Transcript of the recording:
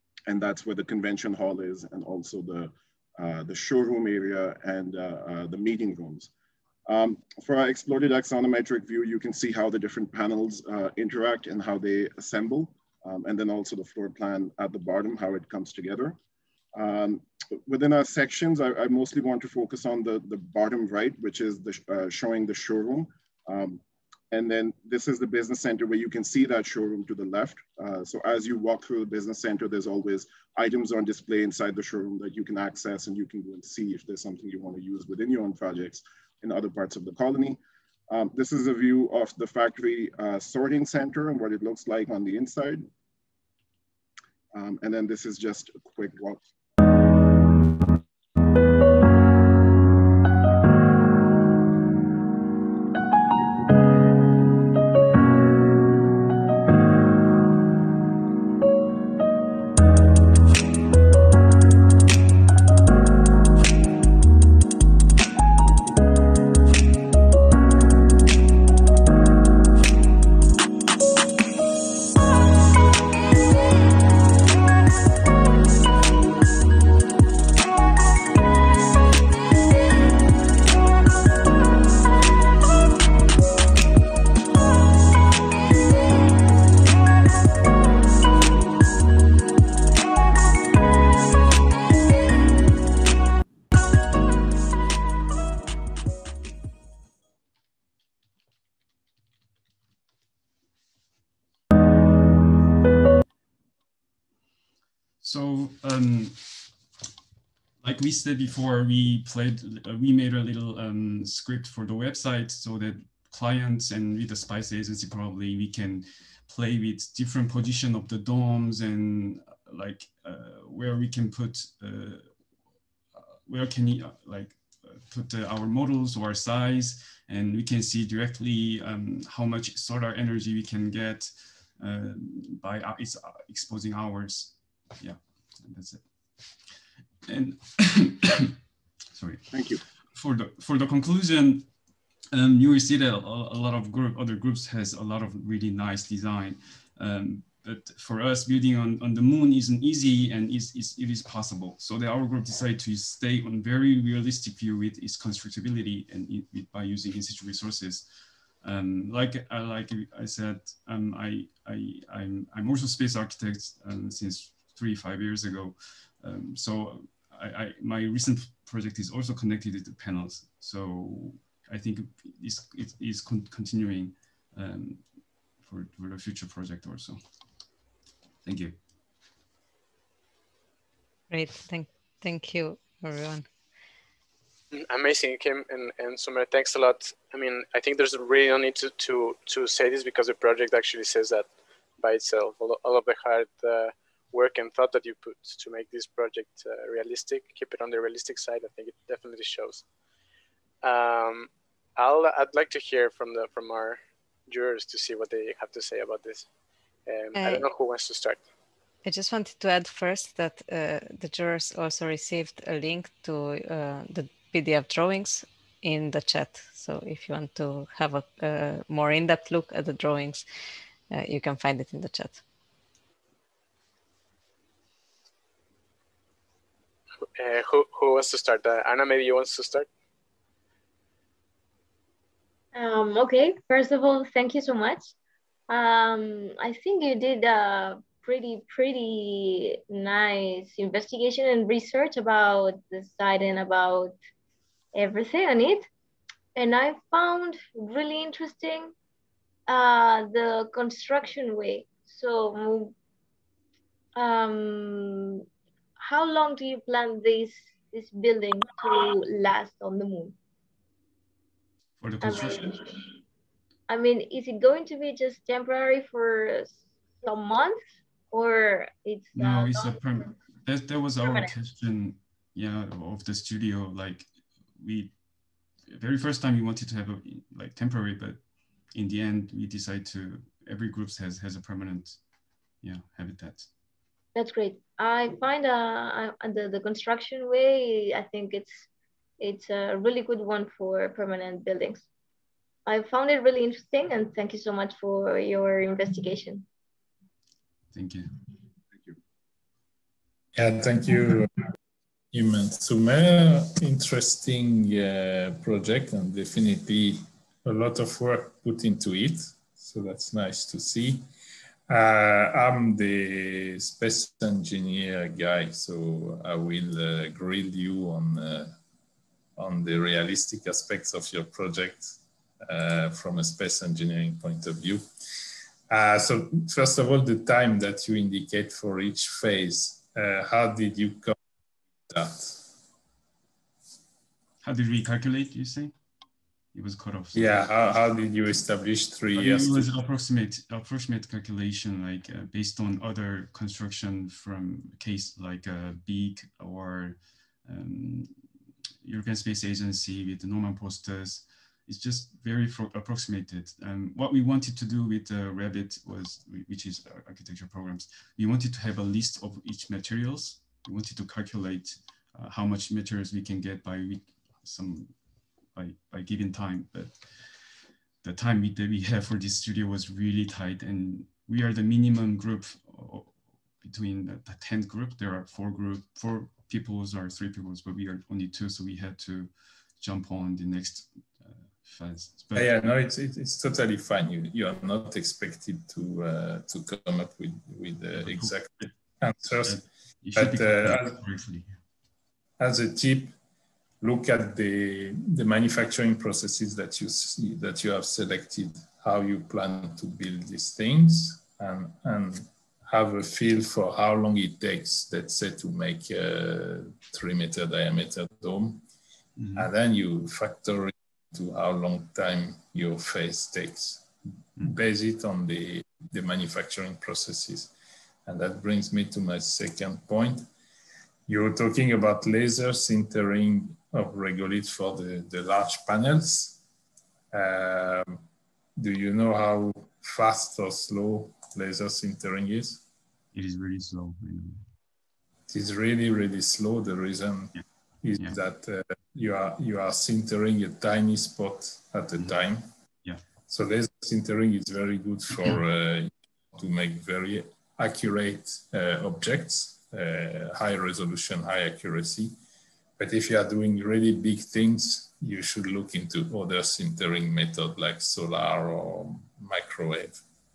and that's where the convention hall is and also the, uh, the showroom area and uh, uh, the meeting rooms. Um, for our exploded axonometric view, you can see how the different panels uh, interact and how they assemble, um, and then also the floor plan at the bottom, how it comes together. Um, within our sections, I, I, mostly want to focus on the, the bottom right, which is the, uh, showing the showroom. Um, and then this is the business center where you can see that showroom to the left. Uh, so as you walk through the business center, there's always items on display inside the showroom that you can access and you can go and see if there's something you want to use within your own projects in other parts of the colony. Um, this is a view of the factory uh, sorting center and what it looks like on the inside. Um, and then this is just a quick walk like we before, we played, uh, we made a little um, script for the website so that clients and with the Spice agency probably we can play with different position of the domes and like uh, where we can put, uh, where can you uh, like uh, put our models or our size and we can see directly um, how much solar energy we can get uh, by uh, exposing hours. Yeah, that's it. And sorry. Thank you. For the for the conclusion, um, you will see that a, a, lot of group other groups has a lot of really nice design. Um, but for us, building on, on the moon isn't easy and is, is, it is possible. So the, our group decided to stay on very realistic view with its constructability and it, by using in situ resources. Um, like uh, like I said, um, I, I, I'm, I'm also space architect um, since three, five years ago. Um, so I, I, my recent project is also connected to the panels. So I think it's, it is con continuing um, for, for the future project also. Thank you. Great, thank, thank you, everyone. Amazing, Kim and, and Sumer, thanks a lot. I mean, I think there's really no need to, to, to say this because the project actually says that by itself. All, all of the hard uh, work and thought that you put to make this project uh, realistic, keep it on the realistic side, I think it definitely shows. Um, I'll, I'd like to hear from the from our jurors to see what they have to say about this. Um, I don't know who wants to start. I just wanted to add first that uh, the jurors also received a link to uh, the PDF drawings in the chat. So if you want to have a, a more in-depth look at the drawings, uh, you can find it in the chat. Uh, who, who wants to start? Uh, Anna, maybe you want to start? Um, okay, first of all, thank you so much. Um, I think you did a pretty, pretty nice investigation and research about the site and about everything on it. And I found really interesting uh, the construction way. So um, how long do you plan this, this building to last on the moon? For the construction? I mean, is it going to be just temporary for some months or it's no, it's a permanent. That, that was our question, yeah, of the studio. Like we very first time we wanted to have a like temporary, but in the end we decide to every group has has a permanent yeah habitat. That's great. I find uh, the the construction way. I think it's it's a really good one for permanent buildings. I found it really interesting, and thank you so much for your investigation. Thank you. Thank you. Yeah, thank you. Human Sumer, interesting uh, project and definitely a lot of work put into it. So that's nice to see. Uh, I'm the space engineer guy, so I will uh, grill you on uh, on the realistic aspects of your project uh, from a space engineering point of view. Uh, so first of all, the time that you indicate for each phase, how did you come that. How did we calculate, you say? It was cut off. So yeah, how, how did you establish three I years? It was approximate approximate calculation, like uh, based on other construction from case like uh, BEAC or um, European Space Agency with the Norman Foster's. It's just very approximated. Um, what we wanted to do with uh, Revit was, which is architecture programs, we wanted to have a list of each materials we wanted to calculate uh, how much materials we can get by some by by given time, but the time we, that we have for this studio was really tight, and we are the minimum group between the, the 10th group. There are four group, four peoples or three peoples, but we are only two, so we had to jump on the next uh, phase. But, yeah, no, it's, it's, it's totally fine. You you are not expected to uh, to come up with with the exact answers. But uh, as, as a tip, look at the, the manufacturing processes that you see, that you have selected, how you plan to build these things, and, and have a feel for how long it takes, let's say, to make a three meter diameter dome. Mm-hmm. And then you factor into how long time your phase takes. Mm-hmm. Base it on the, the manufacturing processes. And that brings me to my second point. You're talking about laser sintering of regolith for the, the large panels. Um, do you know how fast or slow laser sintering is? It is really slow. It is really, really slow. The reason yeah. is yeah. that uh, you are you are sintering a tiny spot at a mm -hmm. time. Yeah. So laser sintering is very good for uh, to make very accurate uh, objects, uh, high resolution, high accuracy. But if you are doing really big things, you should look into other sintering method like solar or microwave.